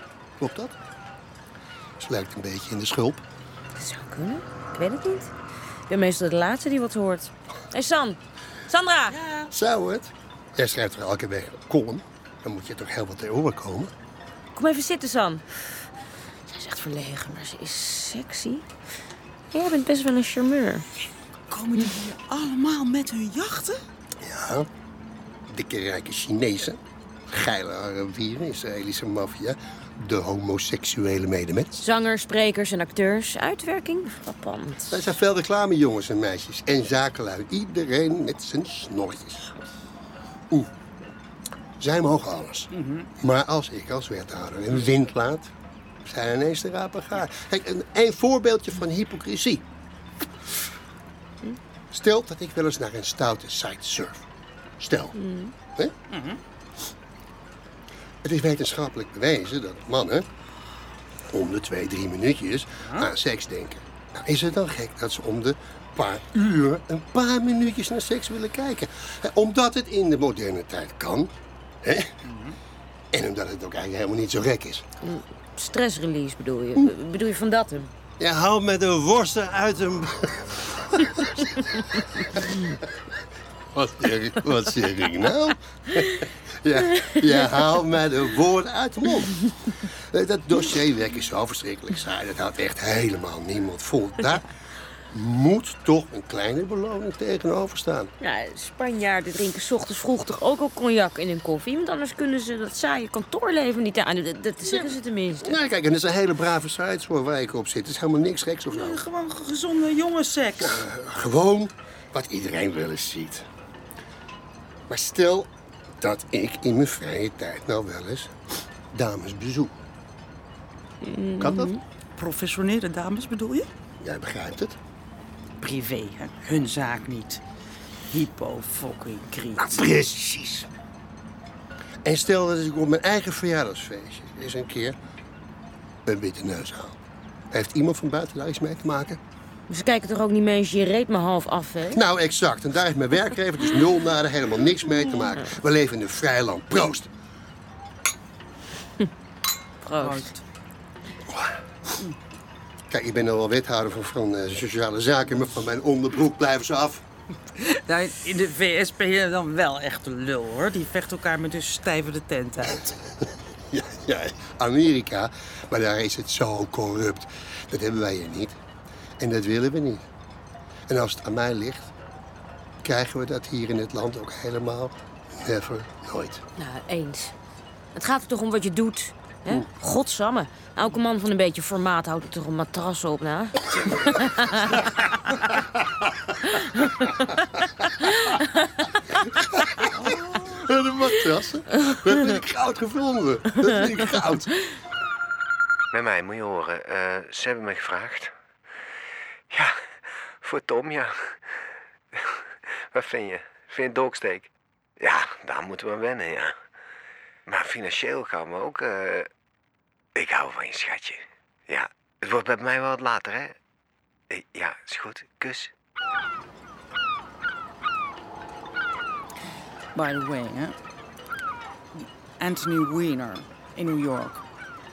Klopt dat? Ze lijkt een beetje in de schulp. Dat zou kunnen. Ik weet het niet. Ik ben meestal de laatste die wat hoort. Hé, hey San. Sandra. Zou het? Jij schrijft er elke week een column. Dan moet je toch heel wat te oren komen. Kom even zitten, San. Zij is echt verlegen, maar ze is sexy. Jij bent best wel een charmeur. Komen die hier allemaal met hun jachten? Ja, dikke rijke Chinezen. Geile Arabieren, Israëlische maffia. De homoseksuele medemens. Zangers, sprekers en acteurs. Uitwerking frappant. Wij zijn veel reclame, jongens en meisjes. En zakenlui. Iedereen met zijn snolletjes. Oeh. Zij mogen alles. Maar als ik als wethouder een wind laat, zijn ineens de rapen gaar. Kijk, een, een voorbeeldje van hypocrisie. Stel dat ik wel eens naar een stoute site surf. Stel. Hè? Het is wetenschappelijk bewezen dat mannen om de twee, drie minuutjes aan seks denken. Nou, is het dan gek dat ze om de paar uur een paar minuutjes naar seks willen kijken? Hè, Omdat het in de moderne tijd kan. Hè? En omdat het ook eigenlijk helemaal niet zo gek is. Stressrelease bedoel je? Bedoel je van dat hem? Je haalt met de worsten uit hem. wat, zeg, ik- wat zeg ik nou? ja, je haalt mij de woorden uit de mond. Eh, Dat dossierwerk is zo verschrikkelijk saai. Dat houdt echt helemaal niemand vol. Daar moet toch een kleine beloning tegenover staan. Ja, Spanjaarden drinken 's ochtends vroeg toch ook al cognac in hun koffie? Want anders kunnen ze dat saaie kantoorleven niet aan. Dat, dat zeggen ze tenminste. Nou, kijk, en dat zijn hele brave sites hoor, waar ik op zit. Het is helemaal niks geks of zo. Gewoon gezonde jongensseks. Gewoon wat iedereen wel eens ziet. Maar stel dat ik in mijn vrije tijd nou wel eens dames bezoek. Kan dat? Professionele dames bedoel je? Jij begrijpt het. Privé, hè? Hun zaak niet. Hypo fucking kriet. Nou, precies. En stel dat ik op mijn eigen verjaardagsfeestje eens een keer een witte neus haal. Heeft iemand van buiten daar iets mee te maken? Ze kijken toch ook niet mee als je je reet maar half af, hè? Nou, exact. En daar heeft mijn werkgever dus nul naar helemaal niks mee te maken. We leven in een vrij land. Proost. Proost. Kijk, ik ben al wel wethouder van, van eh, sociale zaken, maar van mijn onderbroek blijven ze af. Nou, in de VS ben je dan wel echt een lul, hoor. Die vecht elkaar met een stijve de tent uit. Ja, ja, Amerika, maar daar is het zo corrupt. Dat hebben wij hier niet. En dat willen we niet. En als het aan mij ligt, krijgen we dat hier in het land ook helemaal never, nooit. Nou, eens. Het gaat er toch om wat je doet. Hè? Godsamme. Elke man van een beetje formaat houdt er toch een matras op na. De matrassen, dat vind ik goud gevonden. Dat vind ik goud. Met mij moet je horen. eh, ze hebben me gevraagd. Ja, voor Tom, ja. Wat vind je? Vind je dolksteek? Ja, daar moeten we aan wennen, ja. Maar financieel gaan we ook... eh, Ik hou van je, schatje. Ja, het wordt bij mij wel wat later, hè? Eh, Ja, is goed. Kus. By the way, hè. Anthony Weiner in New York.